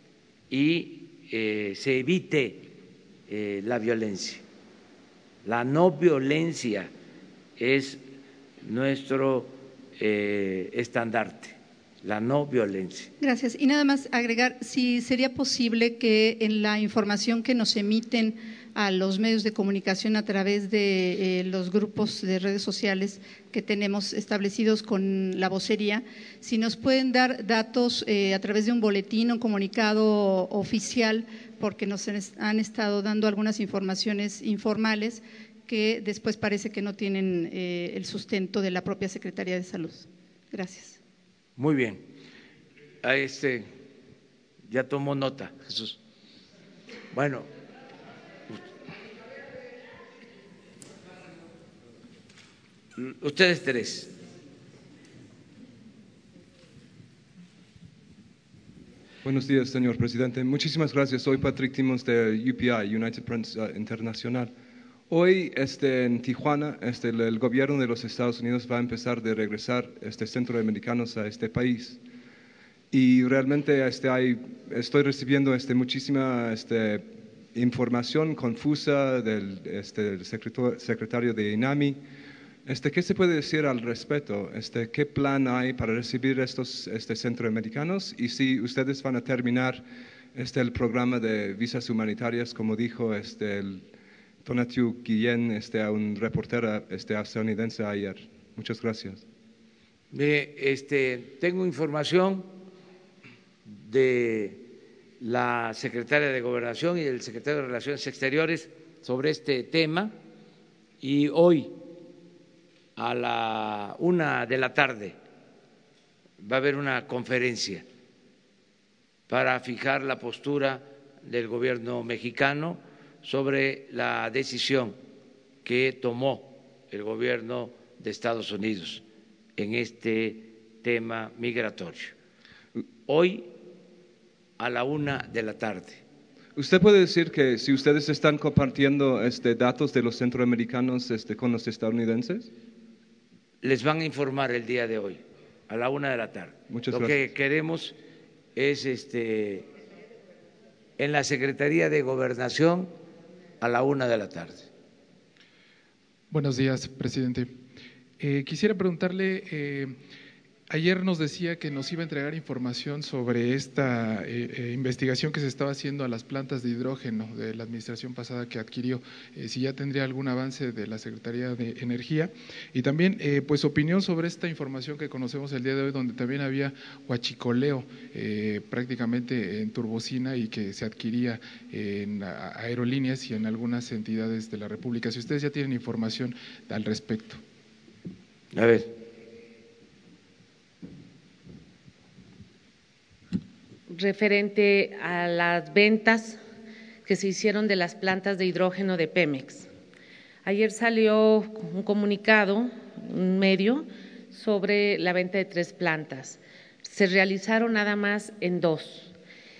y eh, se evite eh, la violencia. La no violencia es nuestro estandarte la no violencia. Gracias. Y nada más agregar, si sería posible que en la información que nos emiten a los medios de comunicación a través de eh, los grupos de redes sociales que tenemos establecidos con la vocería, si nos pueden dar datos eh, a través de un boletín, un comunicado oficial, porque nos han estado dando algunas informaciones informales que después parece que no tienen eh, el sustento de la propia Secretaría de Salud. Gracias. Muy bien. Este ya tomó nota, Jesús. Bueno. Ustedes tres. Buenos días, señor presidente. Muchísimas gracias. Soy Patrick Timos de UPI, United Press uh, Internacional. Hoy este, en Tijuana este, el gobierno de los Estados Unidos va a empezar de regresar este, centroamericanos a este país. Y realmente este, hay, estoy recibiendo este, muchísima este, información confusa del, este, secretario de INAMI. Este, ¿Qué se puede decir al respecto? Este, ¿Qué plan hay para recibir estos este, centroamericanos? Y si ustedes van a terminar este, el programa de visas humanitarias, como dijo este, el Tonatiu Guillén, este, a un reportero este, estadounidense ayer. Muchas gracias. este, tengo información de la secretaria de Gobernación y del secretario de Relaciones Exteriores sobre este tema y hoy a la una de la tarde va a haber una conferencia para fijar la postura del gobierno mexicano sobre la decisión que tomó el gobierno de Estados Unidos en este tema migratorio. Hoy a la una de la tarde. ¿Usted puede decir que si ustedes están compartiendo este, datos de los centroamericanos este, con los estadounidenses? Les van a informar el día de hoy, a la una de la tarde. Muchas Lo que queremos es, este, en la Secretaría de Gobernación, a la una de la tarde. Buenos días, presidente. Eh, quisiera preguntarle, eh, Ayer nos decía que nos iba a entregar información sobre esta eh, eh, investigación que se estaba haciendo a las plantas de hidrógeno de la administración pasada que adquirió, eh, si ya tendría algún avance de la Secretaría de Energía y también pues opinión sobre esta información que conocemos el día de hoy donde también había huachicoleo prácticamente en turbocina y que se adquiría en aerolíneas y en algunas entidades de la República. Si ustedes ya tienen información al respecto. A ver. Referente a las ventas que se hicieron de las plantas de hidrógeno de Pemex. Ayer salió un comunicado, un medio, sobre la venta de tres plantas. Se realizaron nada más en dos.